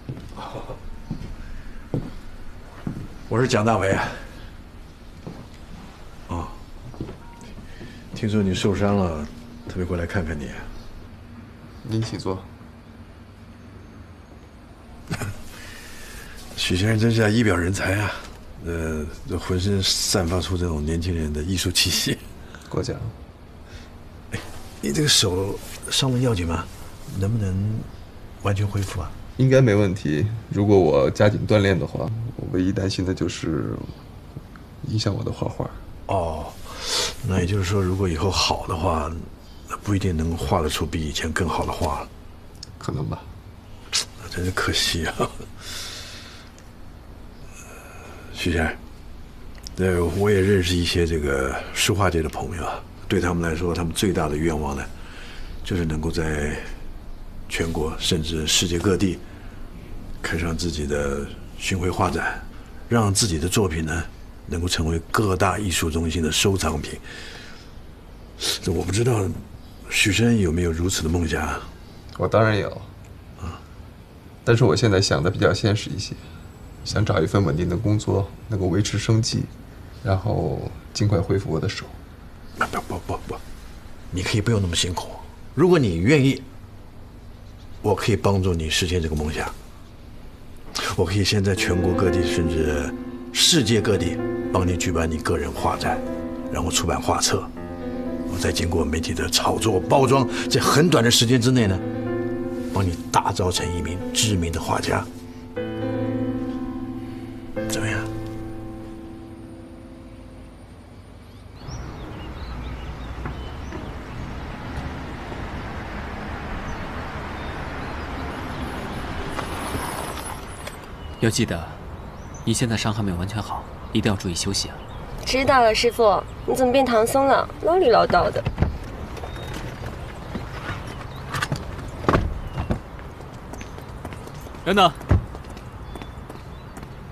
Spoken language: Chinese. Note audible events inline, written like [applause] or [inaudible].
[laughs] 我是蒋大为啊。哦，听说你受伤了，特别过来看看你。您请坐。[laughs] 许先生真是一表人才啊，呃，这浑身散发出这种年轻人的艺术气息。[laughs] 过奖。哎，你这个手伤的要紧吗？能不能完全恢复啊？应该没问题。如果我加紧锻炼的话，我唯一担心的就是影响我的画画。哦，那也就是说，如果以后好的话，那不一定能画得出比以前更好的画了。可能吧。那真是可惜啊。徐先生，呃，我也认识一些这个书画界的朋友啊。对他们来说，他们最大的愿望呢，就是能够在全国甚至世界各地开上自己的巡回画展，让自己的作品呢能够成为各大艺术中心的收藏品。这我不知道，许生有没有如此的梦想？我当然有，啊，但是我现在想的比较现实一些。想找一份稳定的工作，能够维持生计，然后尽快恢复我的手。不不不不，你可以不用那么辛苦。如果你愿意，我可以帮助你实现这个梦想。我可以先在全国各地，甚至世界各地，帮你举办你个人画展，然后出版画册。我再经过媒体的炒作包装，在很短的时间之内呢，帮你打造成一名知名的画家。要记得，你现在伤还没有完全好，一定要注意休息啊！知道了，师傅。你怎么变唐僧了？唠里唠叨的。等等。